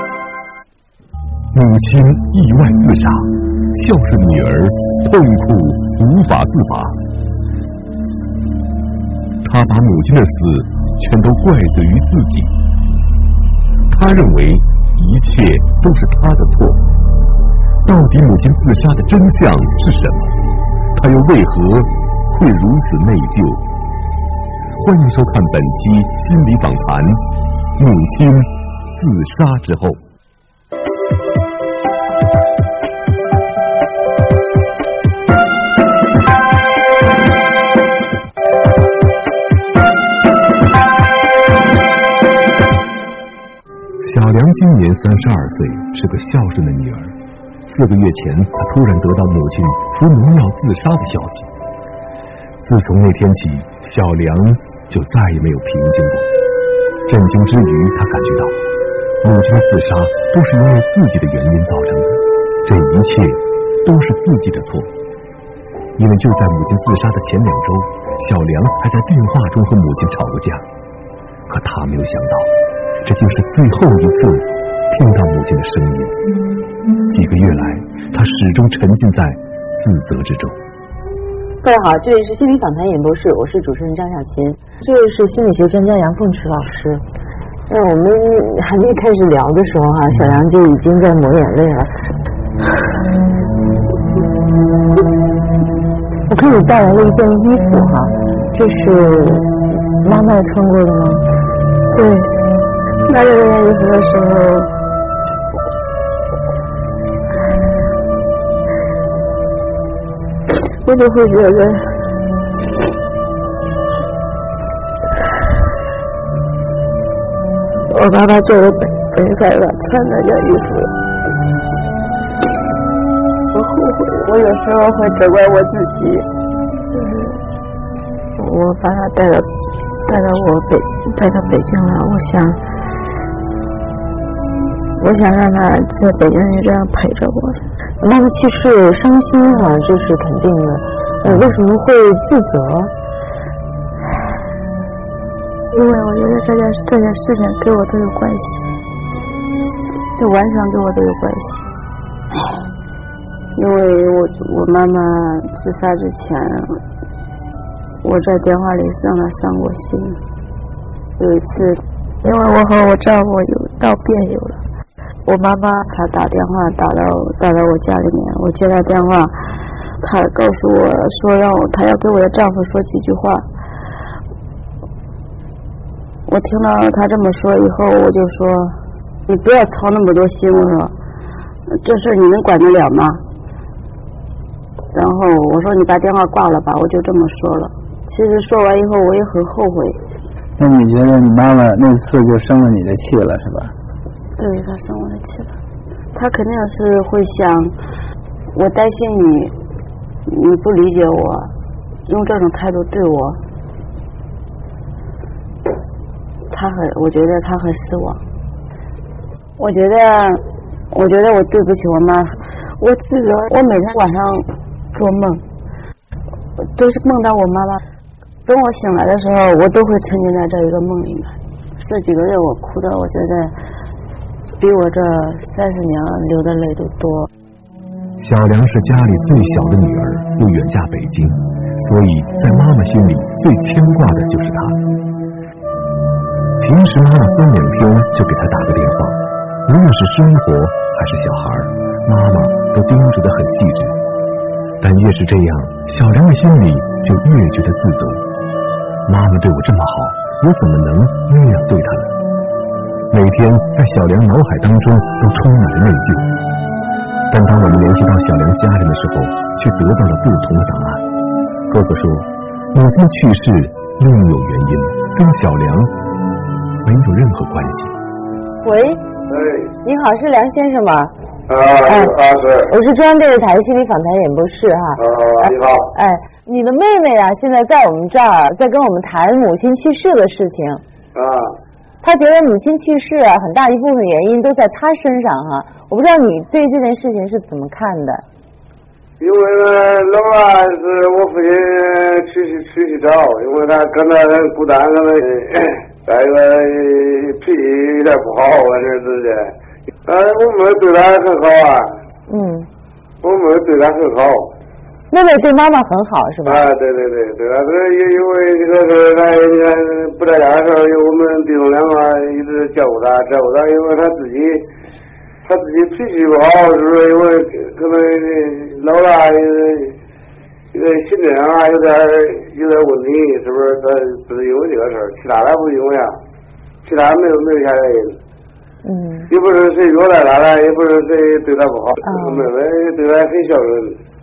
母亲意外自杀，孝顺女儿痛苦无法自拔。他把母亲的死全都怪罪于自己，他认为一切都是他的错。到底母亲自杀的真相是什么？他又为何会如此内疚？欢迎收看本期心理访谈：母亲自杀之后。小梁今年三十二岁，是个孝顺的女儿。四个月前，她突然得到母亲服农药自杀的消息。自从那天起，小梁就再也没有平静过。震惊之余，他感觉到母亲的自杀都是因为自己的原因造成的，这一切都是自己的错。因为就在母亲自杀的前两周，小梁还在电话中和母亲吵过架。可他没有想到。这竟是最后一次听到母亲的声音。几个月来，他始终沉浸在自责之中。各位好，这里是心理访谈演播室，我是主持人张小琴，这位是心理学专家杨凤池老师。那我们还没开始聊的时候哈，小杨就已经在抹眼泪了。我看你带来了一件衣服哈，这是妈妈穿过的吗？对。拿着这件衣服的时候，我就会觉得，我爸爸做的本本该了穿那件衣服，我后悔。我有时候会责怪我自己，就是我把他带到带到我北带到北京了，我想。我想让他在北京就这样陪着我。妈妈去世，伤心哈，这是肯定的。呃，为什么会自责？因为我觉得这件这件事情跟我都有关系，就完全跟我都有关系。因为我我妈妈自杀之前，我在电话里让她伤过心。有一次，因为我和我丈夫有闹别扭了。我妈妈她打电话打到打到我家里面，我接她电话，她告诉我说让我她要跟我的丈夫说几句话。我听到她这么说以后，我就说你不要操那么多心，我说这事你能管得了吗？然后我说你把电话挂了吧，我就这么说了。其实说完以后我也很后悔。那你觉得你妈妈那次就生了你的气了是吧？对他生我的气了，他肯定是会想，我担心你，你不理解我，用这种态度对我，他很，我觉得他很失望。我觉得，我觉得我对不起我妈，我自责。我每天晚上做梦，都是梦到我妈妈。等我醒来的时候，我都会沉浸在这一个梦里面。这几个月我哭的，我觉得。比我这三十年流的泪都多。小梁是家里最小的女儿，又远嫁北京，所以在妈妈心里最牵挂的就是她。平时妈妈三两天就给她打个电话，无论是生活还是小孩，妈妈都叮嘱的很细致。但越是这样，小梁的心里就越觉得自责。妈妈对我这么好，我怎么能那样对她呢？每天在小梁脑海当中都充满了内疚，但当我们联系到小梁家人的时候，却得到了不同的答案。哥哥说，母亲的去世另有原因，跟小梁没有任何关系。喂，哎，你好，是梁先生吗？啊，啊是。我是中央电视台心理访谈演播室哈。啊，你好。哎，你的妹妹啊，现在在我们这儿，在跟我们谈母亲去世的事情。啊。他觉得母亲去世啊，很大一部分原因都在他身上哈。我不知道你对这件事情是怎么看的？因为老二是我父亲出去出去找，因为他跟他孤单，可能再一个脾气有点不好，反正自己。呃，我妹对他很好啊。嗯，我妹对他很好。妹妹对妈妈很好是吧？啊，对对对，对啊，这因因为这个是他不在家的时候，有我们弟兄两个一直照顾他，照顾他，因为他自己他自己脾气不好，是不是？因为可能老了有点有点心理上啊有点有点问题，是不是？他只是因为这个事儿，其他的不因为啊，其他没有没有啥原因。嗯。也不是谁虐待他了，也不是谁对他不好，我妹妹对他很孝顺。